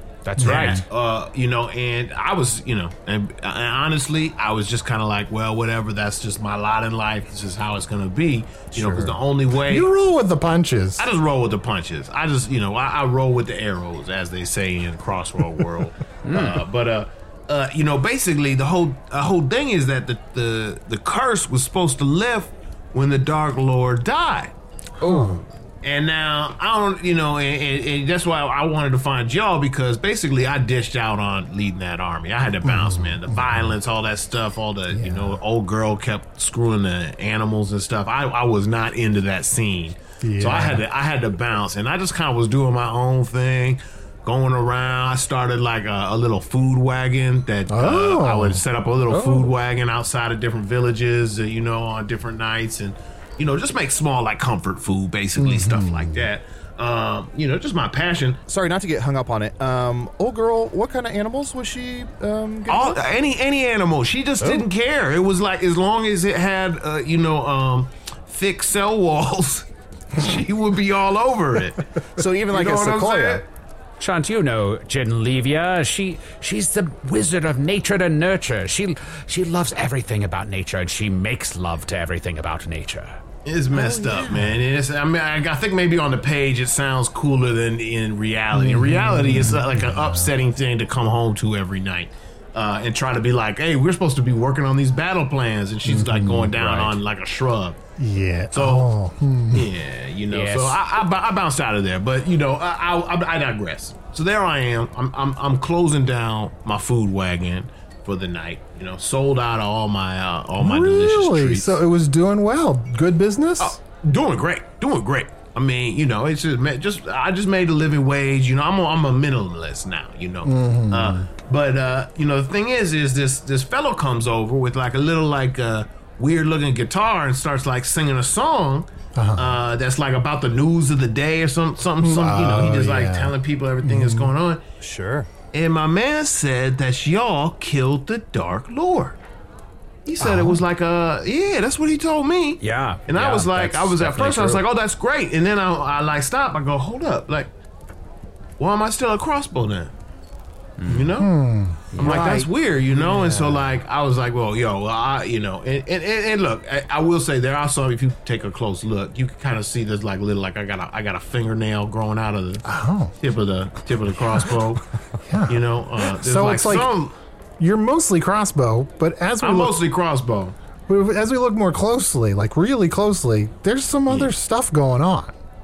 That's right. That, uh, you know, and I was, you know, and, and honestly, I was just kind of like, well, whatever. That's just my lot in life. This is how it's gonna be. You know, because the only way You roll with the punches. I just roll with the punches. I just, you know, I, I roll with the arrows, as they say in Crossroad World. Hmm. uh, but uh, uh, you know, basically the whole uh, whole thing is that the, the the curse was supposed to lift when the Dark Lord died. And now I don't, you know, and, and, and that's why I wanted to find y'all because basically I dished out on leading that army. I had to bounce, man. The violence, all that stuff, all the, you know, old girl kept screwing the animals and stuff. I, I was not into that scene, so I had to I had to bounce, and I just kind of was doing my own thing, going around. I started like a, a little food wagon that Oh. uh, I would set up a little Oh. food wagon outside of different villages, uh, you know, on different nights, and you know, just make small like comfort food, Mm-hmm. basically stuff like that. Um, you know, just my passion. Sorry, not to get hung up on it. Um, old girl, what kind of animals was she? Um, gonna All cook? any any animal, she Oh. just didn't care. It was like as long as it had, uh, you know, um, thick cell walls, she would be all over it. so even You like know a what I'm sequoia. saying? Shan't you know Genlevia? She she's the wizard of nature and nurture. She she loves everything about nature, and she makes love to everything about nature. It's Oh, messed up, man. And It's, I mean, I, I think maybe on the page it sounds cooler than in reality. Mm-hmm. In reality, it's uh, like an upsetting thing to come home to every night uh, and try to be like, "Hey, we're supposed to be working on these battle plans," and she's like going down on like a shrub. Mm-hmm. yeah. So, oh, hmm. yeah, you know. Yes. So I, I, bou- I bounced out of there, but you know, I, I, I digress. So there I am. I'm, I'm I'm closing down my food wagon for the night. You know, sold out of all my uh, all my delicious really? treats. So it was doing well. Good business. Oh, doing great, doing great. I mean, you know, it's just, ma- just I just made a living wage. You know, I'm a, I'm a minimalist now. You know, uh, but uh, you know, the thing is, is this this fellow comes over with like a little like uh, weird looking guitar and starts like singing a song. uh that's like about the news of the day or some something, some, you know, Oh, he just yeah. like telling people everything that's going on. Sure. And my man said that y'all killed the Dark Lord. He said it was like a yeah, that's what he told me. Yeah, And I yeah, was like, that's I was at definitely first, I was true. like, oh, that's great. And then I, I like stop. I go, hold up, like, why am I still a crossbow then? You know, Hmm. I'm like that's weird, you know. And so like I was like, well, yo, well, I, you know, and and, and, and look, I, I will say there are some. If you take a close look, you can kind of see there's like little, like I got a I got a fingernail growing out of the Oh. tip of the tip of the crossbow. You know, uh, there's So like it's like- some. You're mostly crossbow, but as we I'm look, mostly crossbow. as we look more closely, like really closely, there's some other stuff going on.